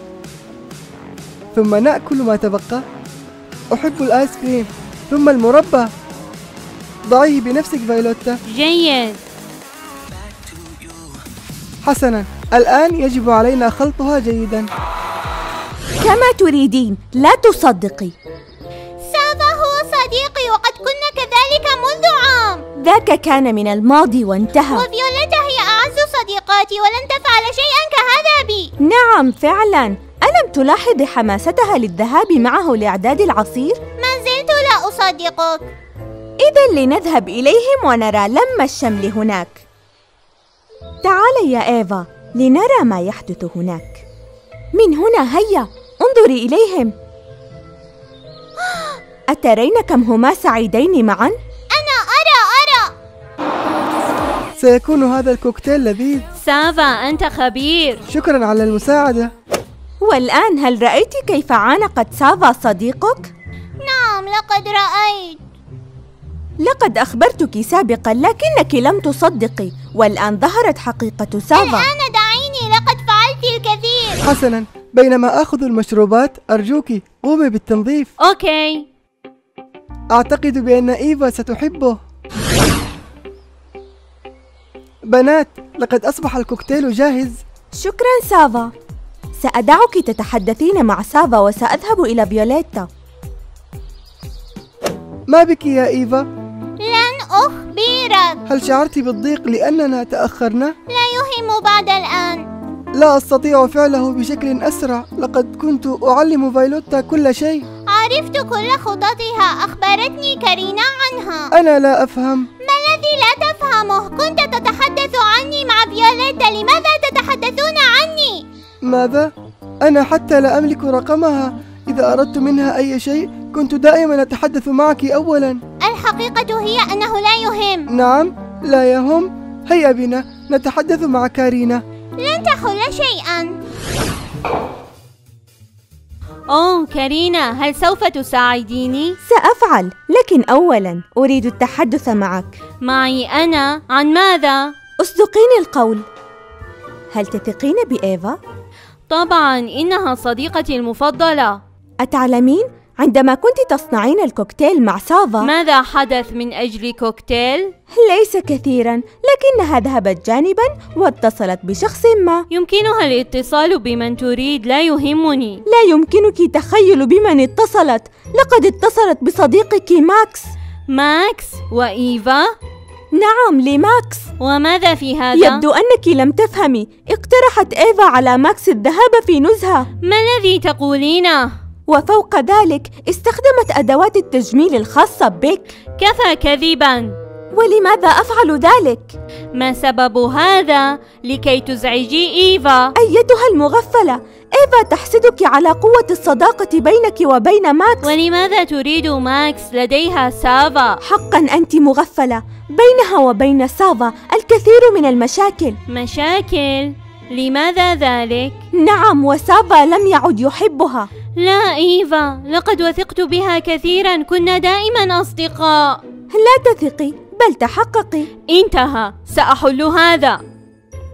ثم نأكل ما تبقى. أحب الآيس كريم. ثم المربى. ضعيه بنفسك فايلوتا. جيد. حسنا. الآن يجب علينا خلطها جيدا. كما تريدين لا تصدقي. سافا هو صديقي وقد كنا كذلك منذ عام. ذاك كان من الماضي وانتهى. وفيوليتا هي أعز صديقاتي ولن تفعل شيئا كهذا بي. نعم فعلا. ألم تلاحظي حماستها للذهاب معه لإعداد العصير؟ ما زلت لا أصدقك. إذا لنذهب إليهم ونرى لم الشمل هناك. تعالي يا إيفا. لنرى ما يحدث هناك. من هنا هيا! انظري إليهم! أترين كم هما سعيدين معا؟ أنا أرى أرى! سيكون هذا الكوكتيل لذيذ. سافا أنت خبير! شكرا على المساعدة. والآن هل رأيت كيف عانقت سافا صديقك؟ نعم لقد رأيت. لقد أخبرتك سابقا لكنك لم تصدقي والآن ظهرت حقيقة سافا. الآن حسنا. بينما آخذ المشروبات أرجوك قومي بالتنظيف. أوكي. أعتقد بأن إيفا ستحبه. بنات لقد أصبح الكوكتيل جاهز. شكرا سافا. سأدعك تتحدثين مع سافا وسأذهب إلى فيوليتا. ما بك يا إيفا؟ لن أخبرك. هل شعرت بالضيق لأننا تأخرنا؟ لا يهم بعد الآن. لا أستطيع فعله بشكل أسرع. لقد كنت أعلم فايلوتا كل شيء. عرفت كل خططها. أخبرتني كارينا عنها. أنا لا أفهم. ما الذي لا تفهمه؟ كنت تتحدث عني مع فيوليتا. لماذا تتحدثون عني؟ ماذا؟ أنا حتى لا أملك رقمها. إذا أردت منها أي شيء كنت دائما أتحدث معك أولا. الحقيقة هي أنه لا يهم. نعم لا يهم. هيا بنا. نتحدث مع كارينا. لن تحل شيئا أوه كارينا هل سوف تساعديني؟ سأفعل لكن أولا أريد التحدث معك معي أنا عن ماذا؟ أصدقيني القول هل تثقين بإيفا؟ طبعا إنها صديقتي المفضلة أتعلمين عندما كنت تصنعين الكوكتيل مع سافا. ماذا حدث من أجل كوكتيل؟ ليس كثيرا لكنها ذهبت جانبا واتصلت بشخص ما. يمكنها الاتصال بمن تريد لا يهمني. لا يمكنك تخيل بمن اتصلت. لقد اتصلت بصديقك ماكس. ماكس وإيفا؟ نعم لماكس. وماذا في هذا؟ يبدو أنك لم تفهمي. اقترحت إيفا على ماكس الذهاب في نزهة. ما الذي تقولينه؟ وفوق ذلك استخدمت أدوات التجميل الخاصة بك كفى كذبا ولماذا أفعل ذلك؟ ما سبب هذا؟ لكي تزعجي إيفا أيتها المغفلة إيفا تحسدك على قوة الصداقة بينك وبين ماكس ولماذا تريد ماكس لديها سافا؟ حقا أنت مغفلة بينها وبين سافا الكثير من المشاكل مشاكل؟ لماذا ذلك؟ نعم وسافا لم يعد يحبها لا إيفا لقد وثقت بها كثيرا. كنا دائما أصدقاء. لا تثقي بل تحققي. انتهى. سأحل هذا.